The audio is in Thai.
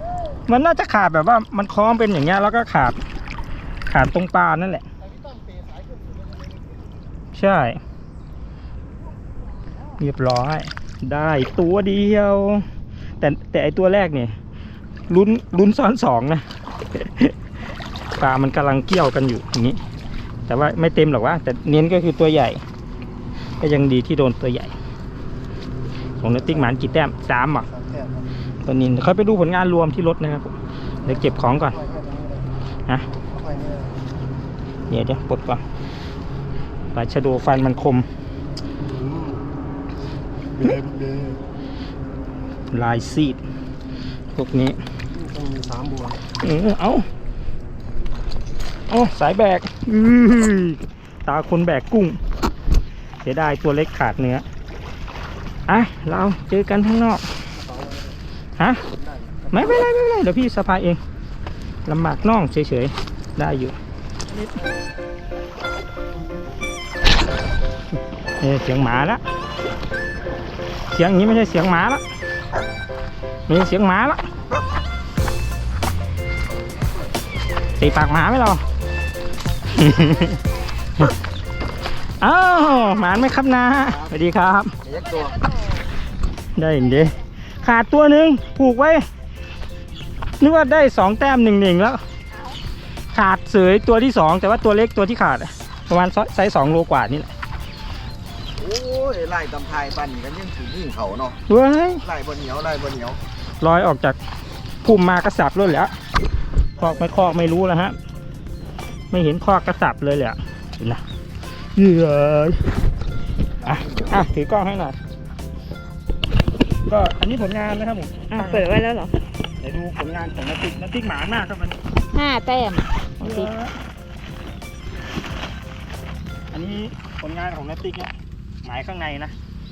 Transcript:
มันน่าจะขาดแบบว่ามันคล้องเป็นอย่างเงี้ยแล้วก็ขาดขาดตรงปลานั่นแหละใช่ เรียบร้อย ได้ตัวเดียว แต่แต่ไอตัวแรกเนี่ยลุ้นลุ้นซ้อนสองนะปลามันกำลังเกี่ยวกันอยู่อย่างนี้ แต่ว่าไม่เต็มหรอกว่า แต่เน้นก็คือตัวใหญ่ ก็ยังดีที่โดนตัวใหญ่ ของนติ๊กหมานกี่แต้มสามอะสามแต้มครับตัวนี้เขาไปดูผลงานรวมที่รถนะครับเดี๋ยวเก็บของก่อนปล่อยแค่ตรงนี้เนี่ยเดี๋ยวเดี๋ยวปลดก่อนปลาชะโดฟันมันคม เลเบลลายซีด พวกนี้ต้องมีสามบัวเออเอาเอาสายแบกอื้อตาคนแบกกุ้ง เสียดายตัวเล็กขาดเนื้อ อะ เราเจอกันข้างนอก ฮะ ไม่เป็นไรไม่เป็นไรเดี๋ยวพี่สะพายเอง ลำบากน่องเฉยๆ ได้อยู่เอะเสียงหมาละเสียงอย่างนี้ไม่ใช่เสียงหมาละไม่ใช่เสียงหมาละตีปากหมาไหมเราอ้าวหมานไหมครับนะสวัสดีครับ ยักตัวได้อย่งเดียวขาดตัวหนึ่งผูกไว้ นึกว่าได้สองแต้มหนึ่งหนึ่งแล้ว ขาดเสยตัวที่สองแต่ว่าตัวเล็กตัวที่ขาดอะประมาณไซส์สองโลกว่านี่แหละ ยไล่ตำไทยปันกันยังถือยิ่งเขาเนาะเว้ยไล่บนเหนียวไล่บนเหนียวลอยออกจากพุ่มมากระสับเลยแหละคอกไม่คอกไม่รู้แล้วฮะ ไม่เห็นคอกกระสับเลยแหละเห็นนะเย้ยอะอะถือกล้องให้หน่อยก็อันนี้ผลงานนะครับผมอะเปิดไว้แล้วเหรอเดี๋ยวดูผลงานของนักติ๊กนักติ๊กหมามากครับมันห้าแต้มของติ๊กอันนี้ผลงานของนักติ๊กเนี่ย หมายข้างในนะ